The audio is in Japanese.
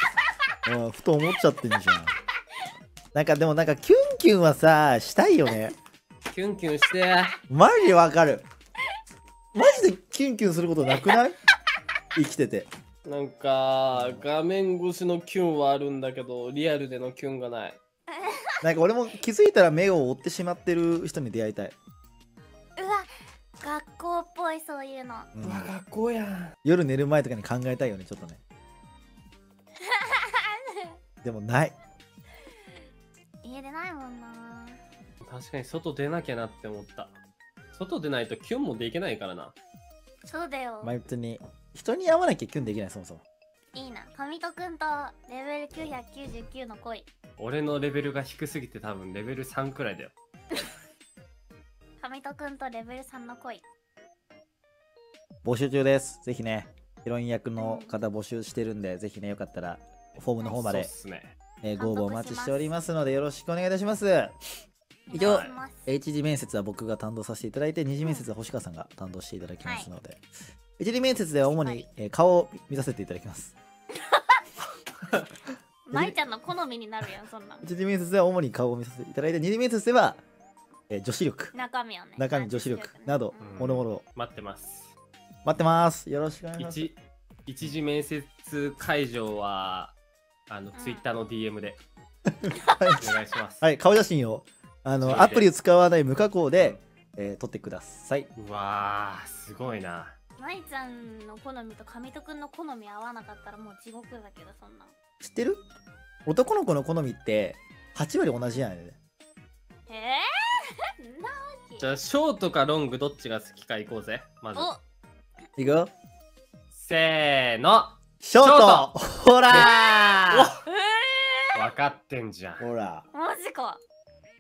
うんふと思っちゃってんじゃん。なんかでもなんかキュンキュンはさしたいよね。キュンキュンして。マジでわかる。マジでキュンキュンすることなくない？生きてて。なんか、画面越しのキュンはあるんだけど、リアルでのキュンがない。なんか俺も気づいたら目を追ってしまってる人に出会いたい、学校っぽいそういうの。うん。うわ、学校やん。夜寝る前とかに考えたいよねちょっとね。でもない。家出ないもんな。確かに外出なきゃなって思った。外出ないとキュンもできないからな。そうだよ、まあ別に人に会わなきゃキュンできないそもそも。いいな。神戸くんとレベル999の恋。俺のレベルが低すぎて多分レベル3くらいだよ。神戸くんとレベル3の恋募集中です。ぜひねヒロイン役の方募集してるんでぜひねよかったらフォームの方までね。えーご応募お待ちしておりますのでよろしくお願いいたします。以上お願い H 次面接は僕が担当させていただいて二次面接は星川さんが担当していただきますので、一次面接では主に、えー顔を見させていただきます。舞ちゃんの好みになるやんそんなん一次面接では主に顔を見させていただいて二次面接では、えー女子力。中身をね。中身女子力などうんもろもろ待ってます。待ってます。よろしくお願いします。一一次面接会場は、あの、ん。ツイッターの DM で。はい。お願いします。はい、顔写真をあのアプリを使わない無加工で、えー撮ってください。うわー、すごいな。舞ちゃんの好みと神戸くんの好み合わなかったらもう地獄だけどそんなん知ってる？男の子の好みって8割同じやんねえー、なわけ。じゃあ、ショートかロングどっちが好きか行こうぜ。まず。おいくよ。せーの。ショート。ショート。ほら。え分かってんじゃん。ーほら。ー、マジか。